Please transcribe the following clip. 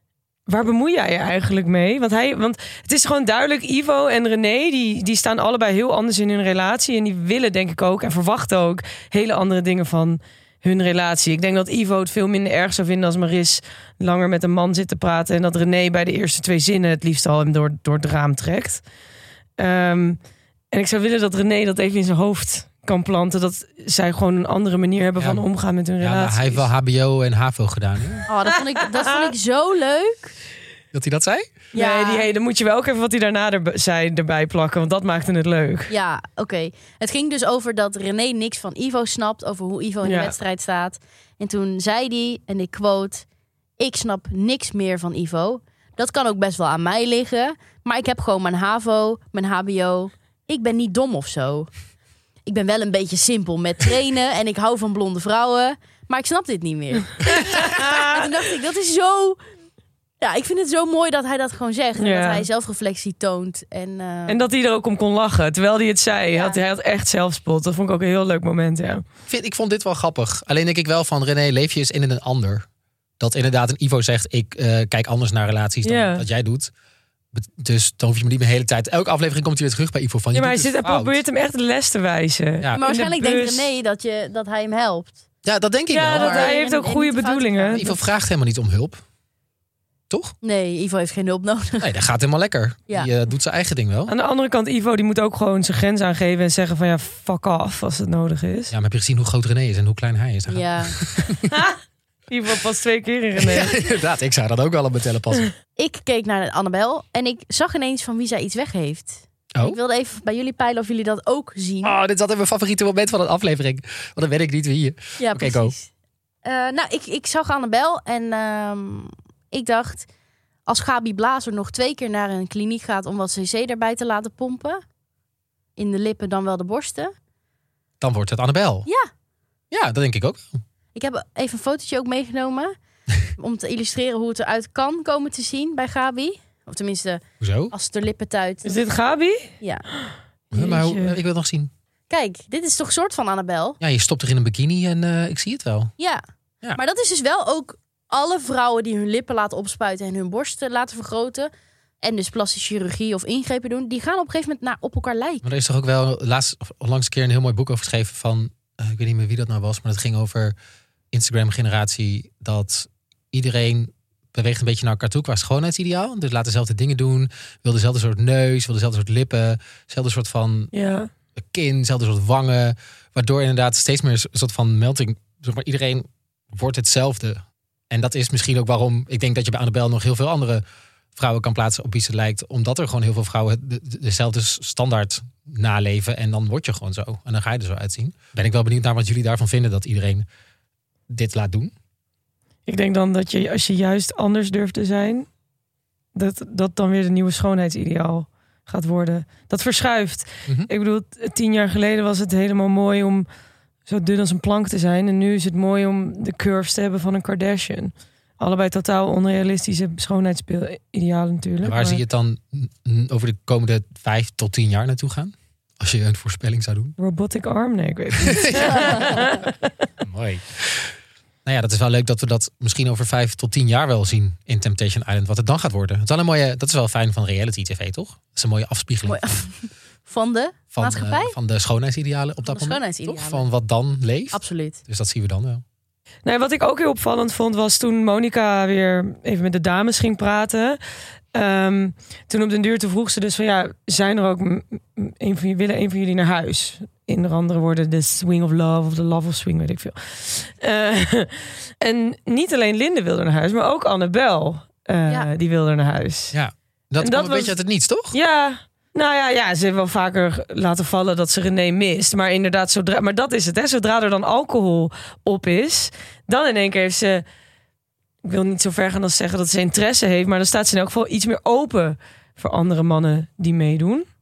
Waar bemoei jij je eigenlijk mee? Want, hij, want het is gewoon duidelijk, Ivo en René... Die, die staan allebei heel anders in hun relatie. En die willen denk ik ook en verwachten ook... hele andere dingen van hun relatie. Ik denk dat Ivo het veel minder erg zou vinden... als Maris langer met een man zit te praten... en dat René bij de eerste twee zinnen... het liefst al hem door, door het raam trekt. Ehm, en ik zou willen dat René dat even in zijn hoofd kan planten. Dat zij gewoon een andere manier hebben Ja, van omgaan met hun Ja, maar relatie. hij heeft wel HBO en HAVO gedaan. Hè? Oh, dat, vond ik, dat vond ik zo leuk. Dat hij dat zei? Nee, die, hey, dan moet je wel ook even wat hij daarna er, zei erbij plakken. Want dat maakte het leuk. Ja, oké. Het ging dus over dat René niks van Ivo snapt, over hoe Ivo in de Ja. wedstrijd staat. En toen zei hij, en ik quote, ik snap niks meer van Ivo. Dat kan ook best wel aan mij liggen, maar ik heb gewoon mijn HAVO, mijn HBO. Ik ben niet dom of zo. Ik ben wel een beetje simpel met trainen en ik hou van blonde vrouwen, maar ik snap dit niet meer. en toen dacht ik, dat is zo... Ja, ik vind het zo mooi dat hij dat gewoon zegt. En Ja. dat hij zelfreflectie toont. En, eh, En dat hij er ook om kon lachen. Terwijl hij het zei. Ja. Hij, had, hij had echt zelfspot. Dat vond ik ook een heel leuk moment. Ja. Ik vind, ik vond dit wel grappig. Alleen denk ik wel van René, leef je eens in een ander. Dat inderdaad een Ivo zegt, ik eh, kijk anders naar relaties dan Ja. dat jij doet. Bet- Dus dan hoef je me niet meer de hele tijd. Elke aflevering komt hij weer terug bij Ivo van. Ja, je maar hij, doet zit, het hij fout. probeert hem echt les te wijzen. Ja. Ja, maar waarschijnlijk de denkt bus. René dat, je, dat hij hem helpt. Ja, dat denk ik wel. dat maar hij heeft En- ook en goede niet de fout bedoelingen. maken. Ivo vraagt helemaal niet om hulp. Toch? Nee, Ivo heeft geen hulp nodig. Nee, dat gaat helemaal lekker. Ja. Die eh, doet zijn eigen ding wel. Aan de andere kant, Ivo die moet ook gewoon zijn grens aangeven. En zeggen van ja, fuck off als het nodig is. Ja, maar heb je gezien hoe groot René is en hoe klein hij is? Daar gaat- Ja. Ivo pas twee keer in René. Ja, inderdaad, ik zou dat ook wel op mijn tellen passen. Ik keek naar Annabel en ik zag ineens van wie zij iets weg heeft. Oh. Ik wilde even bij jullie peilen of jullie dat ook zien. Oh, dit is altijd mijn favoriete moment van een aflevering. Want dan weet ik niet wie je. ja, oké, go. precies. Eh, nou, ik, ik zag Annabel en ehm, ik dacht... als Gabi Blazer nog twee keer naar een kliniek gaat... om wat cc erbij te laten pompen... in de lippen dan wel de borsten... Dan wordt het Annabel. Ja. Ja, dat denk ik ook. Ik heb even een fotootje ook meegenomen. om te illustreren hoe het eruit kan komen te zien bij Gabi. Of tenminste, Hoezo? als het er lippen Is tuit. dit Gabi? Ja. Huh, Maar hoe- eh, Jeetje. ik wil het nog zien. Kijk, dit is toch een soort van Annabel? Ja, je stopt er in een bikini en eh, ik zie het wel. Ja. Ja. Maar dat is dus wel ook alle vrouwen die hun lippen laten opspuiten en hun borsten laten vergroten. En dus plastische chirurgie of ingrepen doen. Die gaan op een gegeven moment naar op elkaar lijken. Maar er is toch ook wel laatst, of onlangs een keer een heel mooi boek over geschreven van, eh, ik weet niet meer wie dat nou was, maar het ging over Instagram-generatie, dat iedereen beweegt een beetje naar elkaar toe qua schoonheidsideaal. Dus laat dezelfde dingen doen, wil dezelfde soort neus, wil dezelfde soort lippen, dezelfde soort van Ja. kin, dezelfde soort wangen, waardoor inderdaad steeds meer een soort van melting, zeg maar iedereen wordt hetzelfde. En dat is misschien ook waarom ik denk dat je bij Annabel nog heel veel andere vrouwen kan plaatsen op wie ze lijkt. Omdat er gewoon heel veel vrouwen de- de- dezelfde s- standaard naleven. En dan word je gewoon zo. En dan ga je er zo uitzien. Ben ik wel benieuwd naar wat jullie daarvan vinden dat iedereen dit laat doen. Ik denk dan dat je, als je juist anders durft te zijn, dat dat dan weer de nieuwe schoonheidsideaal gaat worden. Dat verschuift. Mhm. Ik bedoel, t- tien jaar geleden was het helemaal mooi om zo dun als een plank te zijn. En nu is het mooi om de curves te hebben van een Kardashian. Allebei totaal onrealistische schoonheidsidealen natuurlijk. En waar maar- zie je het dan mm, mm, over de komende vijf tot tien jaar naartoe gaan? Als je een voorspelling zou doen. Robotic arm? Nee, ik weet het niet. Mooi. Nou ja, dat is wel leuk dat we dat misschien over vijf tot tien jaar wel zien in Temptation Island. Wat het dan gaat worden. Het is wel een mooie, dat is wel fijn van reality tv, toch? Dat is een mooie afspiegeling Mooi. Van de van, eh, maatschappij? van de schoonheidsidealen Van op dat de moment. schoonheidsidealen. Toch? Van wat dan leeft. Absoluut. Dus dat zien we dan wel. Nee, Nou, wat ik ook heel opvallend vond was toen Monica weer even met de dames ging praten. Ehm, toen op den duur toen vroeg ze dus van ja, zijn er ook m- m- een van, je- willen een van jullie naar huis? In andere woorden, de swing of love of de love of swing, weet ik veel. Eh, en niet alleen Linde wilde naar huis, maar ook Annabel. eh, Ja. die wilde naar huis. Ja. Dat, En dat kwam een was- beetje uit het niets, toch? Ja, nou ja, ja, ze heeft wel vaker laten vallen dat ze René mist. Maar inderdaad, zodra, maar dat is het. Hè. Zodra er dan alcohol op is, dan in één keer heeft ze... Ik wil niet zo ver gaan als zeggen dat ze interesse heeft. Maar dan staat ze in elk geval iets meer open voor andere mannen die meedoen.